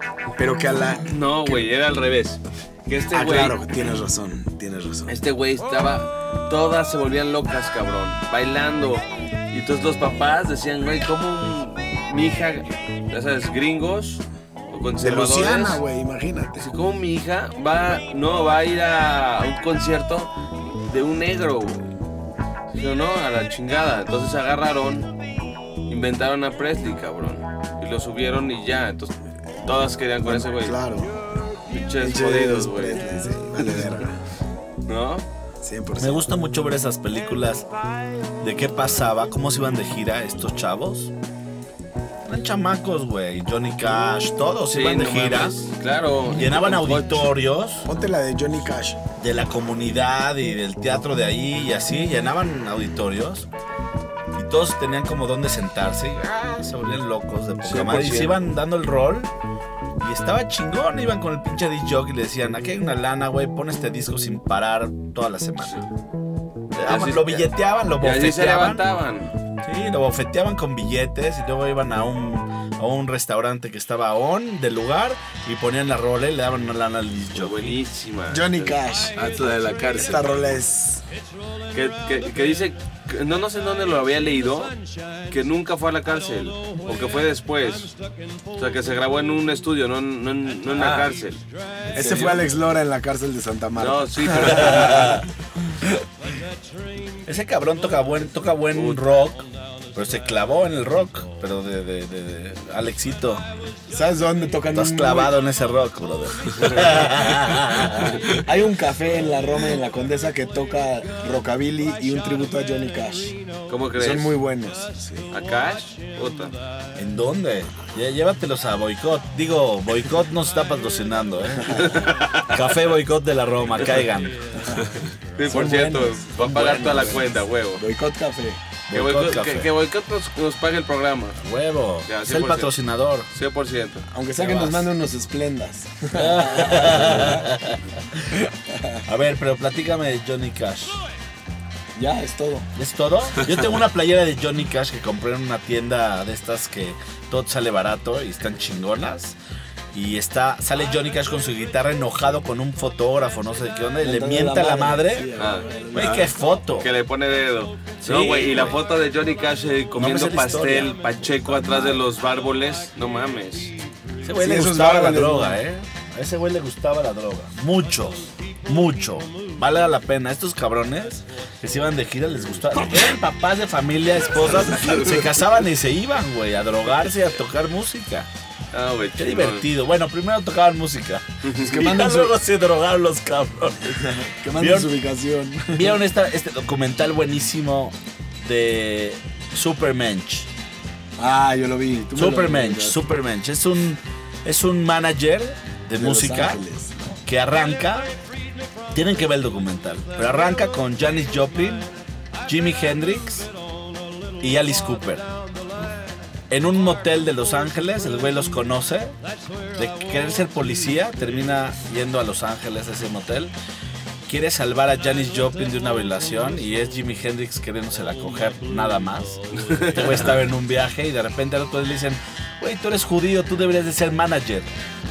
pero que a la... No, güey, era al revés. Que este Ah, güey. claro, tienes razón, tienes razón. Este güey estaba. Todas se volvían locas, cabrón. Bailando. Y entonces los papás decían, güey, ¿cómo un- mi hija, ya sabes, gringos o De conservadores? Luciana, güey, imagínate. Dice, ¿cómo mi hija va, no, va a ir a un concierto de un negro? güey?" Dijo, no, a la chingada. Entonces agarraron, inventaron a Presley, cabrón. Y lo subieron y ya. Entonces todas querían con ese güey. Claro, Pinches pinche jodidos, Elvis güey. Presley, sí, vale verga, ¿No? 100%. Me gusta mucho ver esas películas de qué pasaba, cómo se iban de gira estos chavos. Eran chamacos, güey. Johnny Cash, todos Sí, iban de no gira. mames. Claro. Llenaban Con auditorios Ponte la de Johnny Cash. de la comunidad y del teatro de ahí y así. Llenaban auditorios. Y todos tenían como dónde sentarse. y, ah, se volvían locos de poca madre. Y se 100%. iban dando el rol. Y estaba chingón. Iban con el pinche DJ y le decían: Aquí hay una lana, güey. Pon este disco sin parar toda la semana. Le daban- así- lo billeteaban, lo Y así se bofeteaban. levantaban. Sí, lo bofeteaban con billetes y luego iban a un, a un restaurante que estaba on del lugar y ponían la rola y le daban una lana al disc jockey. Buenísima. Johnny Cash. Hasta de la cárcel. Esta rola es... Que, que- que dice, que- no, no sé en dónde lo había leído, que nunca fue a la cárcel, o que fue después. O sea, que se grabó en un estudio, no, en- no en no en la Ah. cárcel. Ese fue Alex Lora en la cárcel de Santa Marta. No, sí, pero Ese cabrón toca buen, toca buen rock, pero se clavó en el rock, pero de, de, de- de- Alexito. ¿Sabes dónde tocan? Estás muy- clavado en ese rock, brother. Hay un café en la Roma y en la Condesa que toca rockabilly y un tributo a Johnny Cash. ¿cómo crees? Son muy buenos. sí. ¿A Cash? Puta. ¿En dónde? Ya, llévatelos a Boicot. Digo, Boicot nos está patrocinando, ¿eh? Café Boicot de la Roma, caigan. Sí, por Son cierto, buenos, va a pagar buenos, toda la güey. cuenta, huevo. Boicot Café. Que Boicot boicot, Café. que, que Boicot nos, nos pague el programa, Huevo, Ya, es el 100%. patrocinador. 100%. Aunque sea que vas. nos manden unos esplendas. A ver, pero platícame de Johnny Cash. ya, es todo. ¿Es todo? Yo tengo una playera de Johnny Cash que compré en una tienda de estas que todo te sale barato y están chingonas. Y está, sale Johnny Cash con su guitarra enojado con un fotógrafo, no sé de qué onda, y le Dándole mienta a la Sí, madre. Ah, Güey, qué foto. que le pone dedo. Sí, no, güey, y la güey. foto de Johnny Cash eh, comiendo sé la pastel, historia. Pacheco atrás de los árboles. No mames. Ese güey Sí, le esos gustaba la bárbaros, droga, ¿no? ¿eh? A ese güey le gustaba la droga. Mucho, mucho. Vale la pena. Estos cabrones que se iban de gira les gustaba. Eran papás de familia, esposas. se casaban y se iban, güey, a drogarse y a tocar música. Ah, güey, Qué chingón. divertido. Bueno, primero tocaban música. que y ya manden su- luego se drogaron los cabrones. Que manden ¿Vieron? su ubicación. ¿Vieron esta, este documental buenísimo de Supermensch? Ah, yo lo vi. Tú me lo Supermensch, recomendaste. Supermensch. Es un, es un manager de, De Los música Ángeles. que arranca. Tienen que ver el documental. Pero arranca con Janis Joplin, Jimi Hendrix y Alice Cooper. En un motel de Los Ángeles, el güey los conoce. De querer ser policía, termina yendo a Los Ángeles a ese motel. Quiere salvar a Janis Joplin de una violación y es Jimi Hendrix queriéndosela coger nada más. Este güey estaba en un viaje y de repente al otro día le dicen, güey, tú eres judío, tú deberías de ser manager.